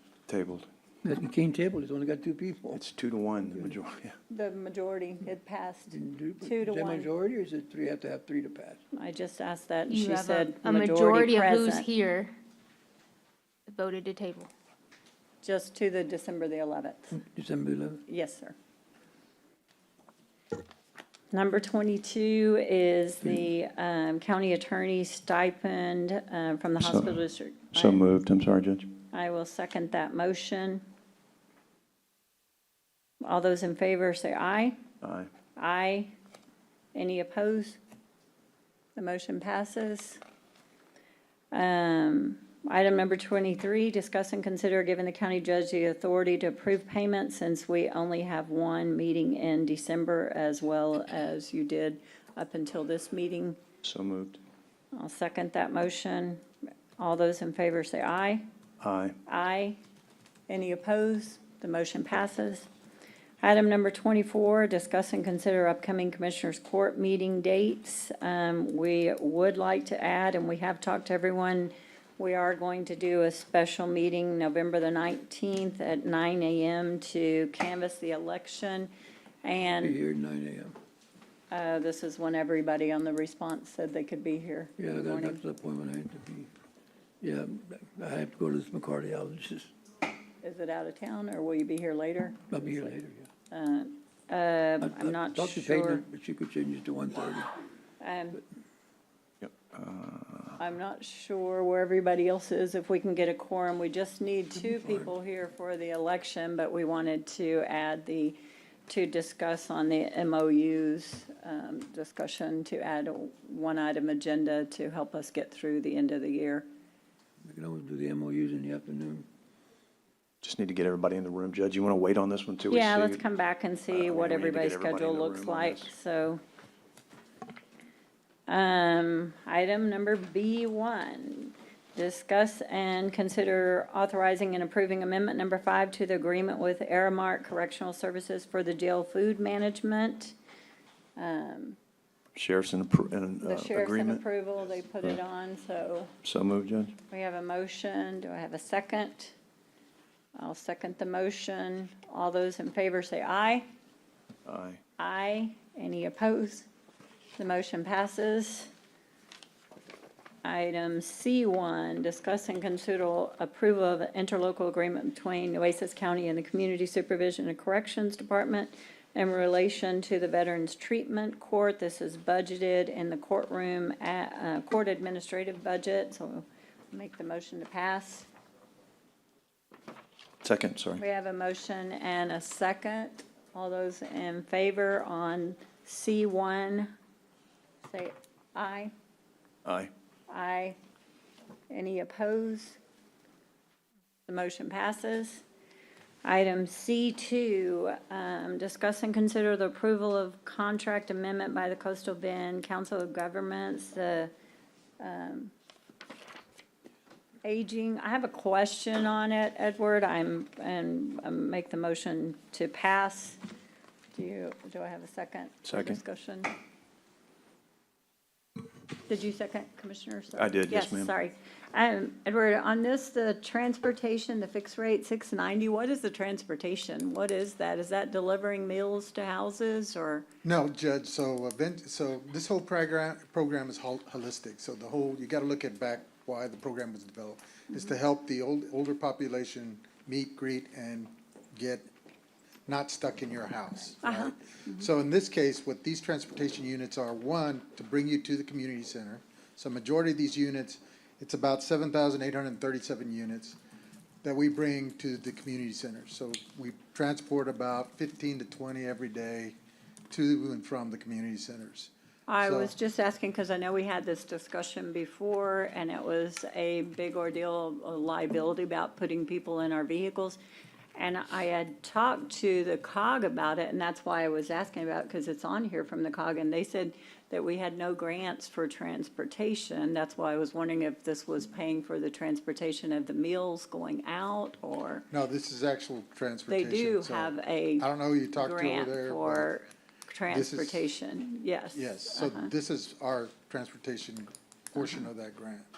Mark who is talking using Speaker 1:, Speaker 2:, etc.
Speaker 1: Tabled.
Speaker 2: That cane table, it's only got two people.
Speaker 1: It's two to one, the majority.
Speaker 3: The majority, it passed
Speaker 2: Didn't do-
Speaker 3: two to
Speaker 2: Is that
Speaker 3: one.
Speaker 2: majority, or is it three, have to have three to pass?
Speaker 3: I just asked that, and
Speaker 4: You
Speaker 3: she
Speaker 4: have a,
Speaker 3: said
Speaker 4: a majority
Speaker 3: majority
Speaker 4: of who's
Speaker 3: present,
Speaker 4: here voted to table.
Speaker 3: just to the December the 11th.
Speaker 2: December eleventh?
Speaker 3: Yes, sir. Number 22 is the um, county attorney stipend um, from the
Speaker 1: So-
Speaker 3: hospital district.
Speaker 1: So moved. I'm sorry, Judge.
Speaker 3: I will second that motion. All those in favor say aye.
Speaker 1: Aye.
Speaker 3: Aye. Any opposed? The motion passes. Um, Item number 23, discuss and consider giving the county judge the authority to approve payment since we only have one meeting in December as well as you did up until this meeting.
Speaker 1: So moved.
Speaker 3: I'll second that motion. All those in favor say aye.
Speaker 1: Aye.
Speaker 3: Aye. Any opposed? The motion passes. Item number 24, discuss and consider upcoming Commissioners Court meeting dates. Um, We would like to add, and we have talked to everyone, we are going to do a special meeting November the 19th at 9 a.m. to canvass the election. And
Speaker 2: Here at nine AM.
Speaker 3: uh, this is when everybody on the response said they could be here
Speaker 2: Yeah,
Speaker 3: in the
Speaker 2: that-
Speaker 3: morning.
Speaker 2: that's the appointment I had to be. Yeah, I have to go to this cardiologist.
Speaker 3: Is it out of town, or will you be here later?
Speaker 2: I'll be here later, yeah.
Speaker 3: Uh,
Speaker 2: I- I
Speaker 3: I'm not
Speaker 2: talked to Peyton,
Speaker 3: sure.
Speaker 2: But she could change it to one thirty.
Speaker 3: Um,
Speaker 1: Yep.
Speaker 3: I'm not sure where everybody else is, if we can get a quorum. We just need two people here for the election, but we wanted to add the, to discuss on the MOUs, um, discussion to add a one item agenda to help us get through the end of the year.
Speaker 2: We can always do the MOUs in the afternoon.
Speaker 1: Just need to get everybody in the room. Judge, you want to wait on this one till we see?
Speaker 3: Yeah, let's come back and
Speaker 1: I
Speaker 3: see
Speaker 1: mean, we need
Speaker 3: what
Speaker 1: to
Speaker 3: everybody's
Speaker 1: get everybody in
Speaker 3: schedule
Speaker 1: the
Speaker 3: looks
Speaker 1: room on
Speaker 3: like,
Speaker 1: this.
Speaker 3: so. Um, item number B one, discuss and consider authorizing and approving amendment number five to the agreement with Aramark Correctional Services for the jail food management.
Speaker 1: Sheriff's in appro- in, uh,
Speaker 3: The sheriff's in
Speaker 1: agreement.
Speaker 3: approval, they put it on, so
Speaker 1: So moved, Judge.
Speaker 3: we have a motion, do I have a second? I'll second the motion, all those in favor say aye.
Speaker 1: Aye.
Speaker 3: Aye. Any opposed? The motion passes. Item C1, discuss and consider approval of interlocal agreement between Oasis County and the Community Supervision and Corrections Department in relation to the Veterans Treatment Court. This is budgeted in the courtroom, at, uh, court administrative budget, so make the motion to pass.
Speaker 1: Second, sorry.
Speaker 3: We have a motion and a second. All those in favor on C1, say aye.
Speaker 1: Aye.
Speaker 3: Aye. Any opposed? The motion passes. Item C2, um, discuss and consider the approval of contract amendment by the Coastal Bend Council of Governments, the um, aging, I have a question on it, Edward, I'm, and um, make the motion to pass. Do you, do I have a second? for
Speaker 1: Second.
Speaker 3: Discussion. Did you second, Commissioner?
Speaker 1: I did, yes, ma'am.
Speaker 3: Sorry. Um, Edward, on this, the transportation, the fixed rate, six ninety, what is the transportation? What is that? Is that delivering meals to houses or?
Speaker 5: No, Judge, so event, so this whole program, program is hol- holistic, so the whole, you gotta look at back why the program was developed. Is to help the old, older population meet, greet, and get not stuck in your house, right? So in this case, what these transportation units are, one, to bring you to the community center. So majority of these units, it's about seven thousand eight hundred and thirty-seven units that we bring to the community center. So we transport about fifteen to twenty every day to and from the community centers.
Speaker 3: I
Speaker 5: So-
Speaker 3: was just asking because I know we had this discussion before and it was a big ordeal, a liability about putting people in our vehicles. And I had talked to the COG about it and that's why I was asking about, because it's on here from the COG. And they said that we had no grants for transportation. That's why I was wondering if this was paying for the transportation of the meals going out or
Speaker 5: No, this is actual
Speaker 3: they
Speaker 5: transportation.
Speaker 3: do
Speaker 5: so
Speaker 3: have a
Speaker 5: I don't know who you talked to over
Speaker 3: grant
Speaker 5: there. but-
Speaker 3: for
Speaker 5: is-
Speaker 3: transportation, yes. uh-huh.
Speaker 5: Yes, so this is our transportation portion of that grant.